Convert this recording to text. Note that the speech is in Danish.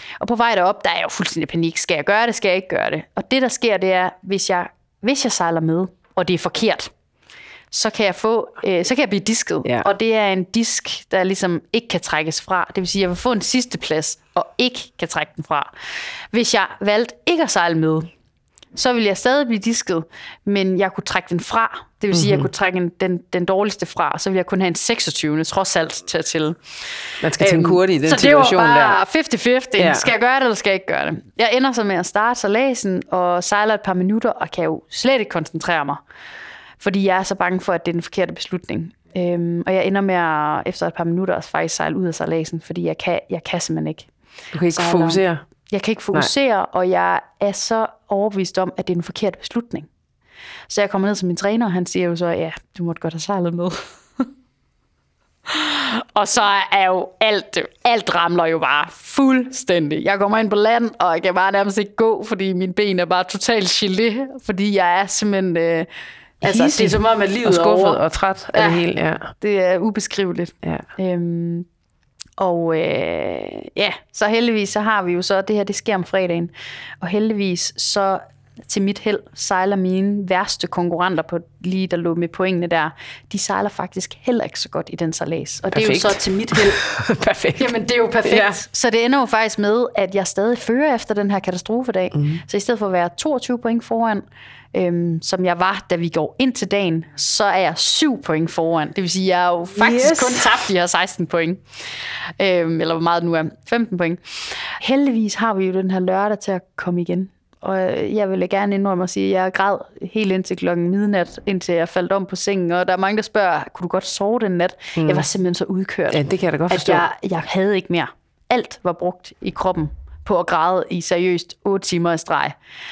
Og på vej derop, der er jeg jo fuldstændig panik. Skal jeg gøre det, skal jeg ikke gøre det? Og det, der sker, det er, hvis jeg, hvis jeg sejler med, og det er forkert, så kan jeg få, øh, så kan jeg blive disket. Ja. Og det er en disk, der ligesom ikke kan trækkes fra. Det vil sige, at jeg vil få en sidste plads, og ikke kan trække den fra. Hvis jeg valgte ikke at sejle med, så ville jeg stadig blive disket, men jeg kunne trække den fra. Det vil sige, at jeg kunne trække en, den, den dårligste fra, og så ville jeg kun have en 26. trods alt til at tælle. Man skal tænke hurtigt i den så situation det var der. bare 50-50. Ja. Skal jeg gøre det, eller skal jeg ikke gøre det? Jeg ender så med at starte salasen og sejler et par minutter, og kan jo slet ikke koncentrere mig. Fordi jeg er så bange for, at det er den forkerte beslutning. Øhm, og jeg ender med at, efter et par minutter at faktisk sejle ud af salasen, fordi jeg kan, jeg kan simpelthen ikke. Du kan ikke sejler. fokusere. Jeg kan ikke fokusere, Nej. og jeg er så overbevist om, at det er en forkert beslutning. Så jeg kommer ned til min træner, og han siger jo så, ja, du måtte godt have sejlet med. og så er jo alt, alt ramler jo bare fuldstændig. Jeg kommer ind på land, og jeg kan bare nærmest ikke gå, fordi mine ben er bare totalt gelé, fordi jeg er simpelthen... Øh, altså, det er som om, at livet og er skuffet over. og træt af Ja. det hele. Ja. Det er ubeskriveligt. Ja. Øhm, og øh, ja, så heldigvis så har vi jo så, det her det sker om fredagen, og heldigvis så til mit held sejler mine værste konkurrenter på lige der lå med pointene der, de sejler faktisk heller ikke så godt i den salas. Og det er Perfekt. jo så til mit held. Perfekt. Jamen, det er jo perfekt. Ja. Så det ender jo faktisk med, at jeg stadig fører efter den her katastrofedag. Mm. Så i stedet for at være 22 point foran, øhm, som jeg var, da vi går ind til dagen, så er jeg 7 point foran. Det vil sige, at jeg er jo faktisk Yes. kun tabt de her 16 point. Øhm, eller hvor meget det nu er. 15 point. Heldigvis har vi jo den her lørdag til at komme igen. Og jeg vil gerne indrømme at sige, at jeg græd helt indtil klokken midnat, indtil jeg faldt om på sengen. Og der er mange, der spørger, kunne du godt sove den nat? Mm. Jeg var simpelthen så udkørt Ja, det kan jeg da godt at forstå. jeg, jeg havde ikke mere. Alt var brugt i kroppen på at græde i seriøst 8 timer i streg.